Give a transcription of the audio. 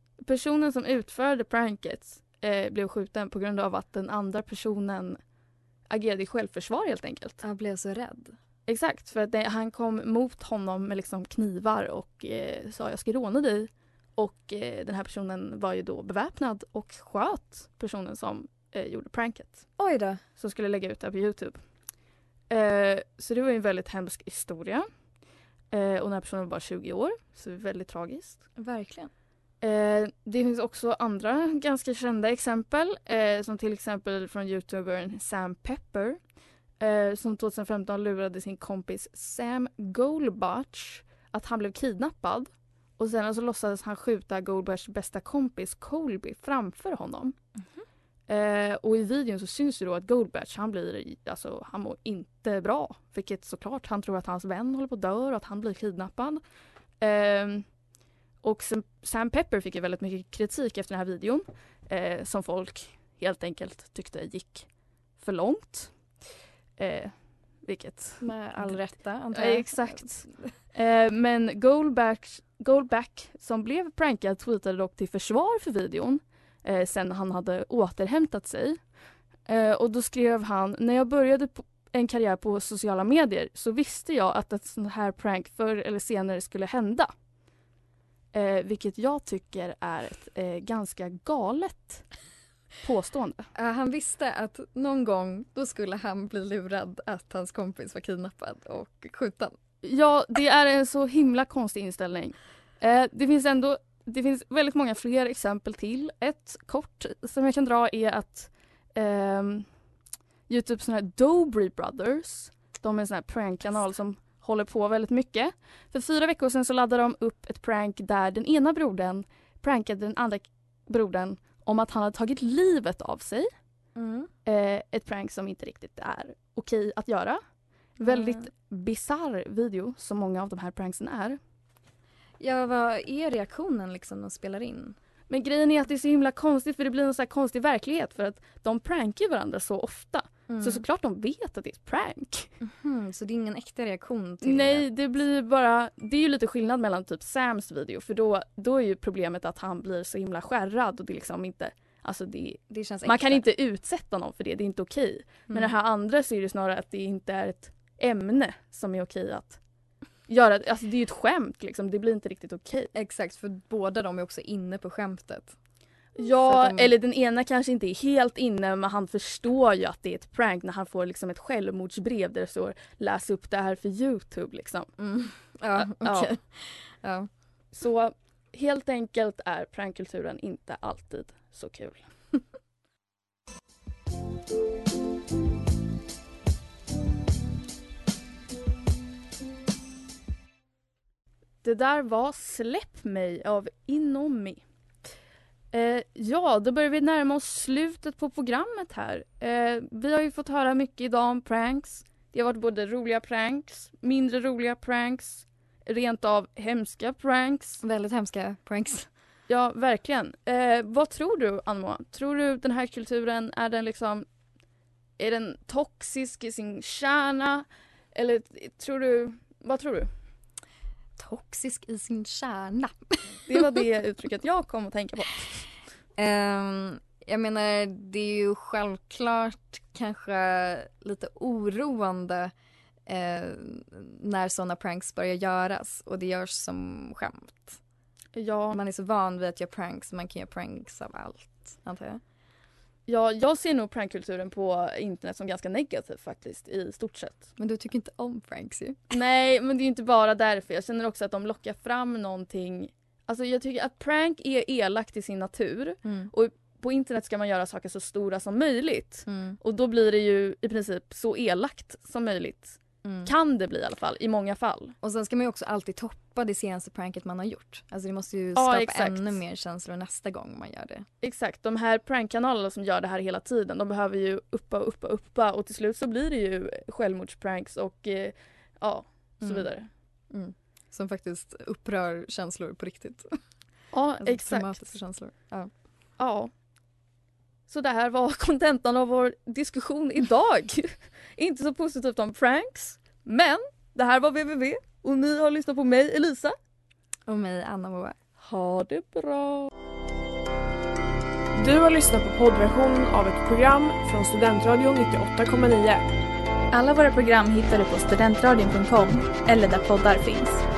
Personen som utförde pranket eh, blev skjuten på grund av att den andra personen agerade i självförsvar helt enkelt. Jag blev så rädd. Exakt, för att det, han kom mot honom med liksom knivar och eh, sa jag ska råna dig. Och eh, den här personen var ju då beväpnad och sköt personen som eh, gjorde pranket. Oj då. Som skulle lägga ut det här på Youtube. Eh, så det var ju en väldigt hemsk historia. Eh, och den här personen var bara 20 år, så det är väldigt tragiskt. Verkligen. Eh, det finns också andra ganska kända exempel som till exempel från youtubern Sam Pepper eh, som 2015 lurade sin kompis Sam Goldbach att han blev kidnappad och sen så låtsades han skjuta Goldbachs bästa kompis Colby framför honom. Eh, och i videon så syns ju då att Goldbach han blir, alltså han mår inte bra. Vilket såklart, han tror att hans vän håller på att dö och att han blir kidnappad. Ehm, och Sam- Sam Pepper fick ju väldigt mycket kritik efter den här videon. Eh, som folk helt enkelt tyckte gick för långt. Eh, vilket Med all rätta antar Ja, jag. exakt. Eh, men Goldback, Goldback som blev prankad tweetade dock till försvar för videon eh, sen han hade återhämtat sig. Eh, och då skrev han, när jag började en karriär på sociala medier så visste jag att ett sånt här prank förr eller senare skulle hända. Eh, vilket jag tycker är ett eh, ganska galet påstående. Ja, han visste att någon gång då skulle han bli lurad att hans kompis var kidnappad och skjuten. Ja, det är en så himla konstig inställning. Eh, det finns ändå det finns väldigt många fler exempel till. Ett kort som jag kan dra är att ehm, Youtubes såna här Dobry Brothers, de är en sån här prankkanal som håller på väldigt mycket. För fyra veckor sedan så laddade de upp ett prank där den ena brodern prankade den andra brodern om att han hade tagit livet av sig. Eh, ett prank som inte riktigt är okej att göra. Väldigt bizarr video som många av de här pranksen är. Ja, vad är reaktionen liksom när de spelar in? Men grejen är att det är så himla konstigt för det blir en så konstig verklighet för att de prankar varandra så ofta. Mm. Så såklart de vet att det är ett prank. Mhm, så det är ingen äkta reaktion till Nej, det? blir bara... Det är ju lite skillnad mellan typ Sams video för då, då är ju problemet att han blir så himla skärrad och det är liksom inte... Alltså det, Det känns man kan äkta. inte utsätta någon för det, det är inte okej. Men Mm. det här andra så är det snarare att det inte är ett ämne som är okej att göra. Alltså det är ju ett skämt liksom, det blir inte riktigt okej. Exakt, för båda de är också inne på skämtet. Ja, de- eller den ena kanske inte är helt inne men han förstår ju att det är ett prank när han får liksom ett självmordsbrev där det står läs upp det här för Youtube liksom. Mm. Ja, Ja. okej. Ja. Så helt enkelt är prankkulturen inte alltid så kul. Det där var Släpp mig av Inomi. Eh, ja, då börjar vi närma oss slutet på programmet här. Eh, vi har ju fått höra mycket idag om pranks. Det har varit både roliga pranks, mindre roliga pranks, rent av hemska pranks. Väldigt hemska pranks. Ja, verkligen. Eh, vad tror du, Anna Tror du den här kulturen, är den liksom är den toxisk i sin kärna? Eller tror du, vad tror du? toxisk i sin kärna. Det var det uttrycket jag kom att tänka på. Ehm, jag menar, det är ju självklart kanske lite oroande eh, när sådana pranks börjar göras och det görs som skämt. Ja, Man är så van vid att göra pranks, man kan göra pranks av allt, antar jag. ja, jag ser nog prankkulturen på internet som ganska negativ faktiskt i stort sett. Men du tycker inte om pranks ju. Nej, men det är ju inte bara därför. Jag känner också att de lockar fram någonting. Alltså jag tycker att prank är elakt i sin natur. Mm. På internet ska man göra saker så stora som möjligt. Mm. Och då blir det ju i princip så elakt som möjligt. Mm. Kan det bli i alla fall, i många fall. Och sen ska man ju också alltid toppa det senaste pranket man har gjort. Alltså det måste ju Ja, skapa exakt. ännu mer känslor nästa gång man gör det. Exakt, de här prankkanalerna som gör det här hela tiden, de behöver ju uppa, uppa, uppa och till slut så blir det ju självmordspranks och eh, ja, så Mm. vidare. Mm. Som faktiskt upprör känslor på riktigt. Ja, Alltså exakt. traumatiska känslor. Ja. Ja. Så det här var kontentan av vår diskussion idag. Inte så positivt om pranks, men det här var www och ni har lyssnat på mig Elisa. Och mig, Anna Moa. Ha det bra! Du har lyssnat på poddversion av ett program från Studentradion 98,9. Alla våra program hittar du på studentradion.com eller där poddar finns.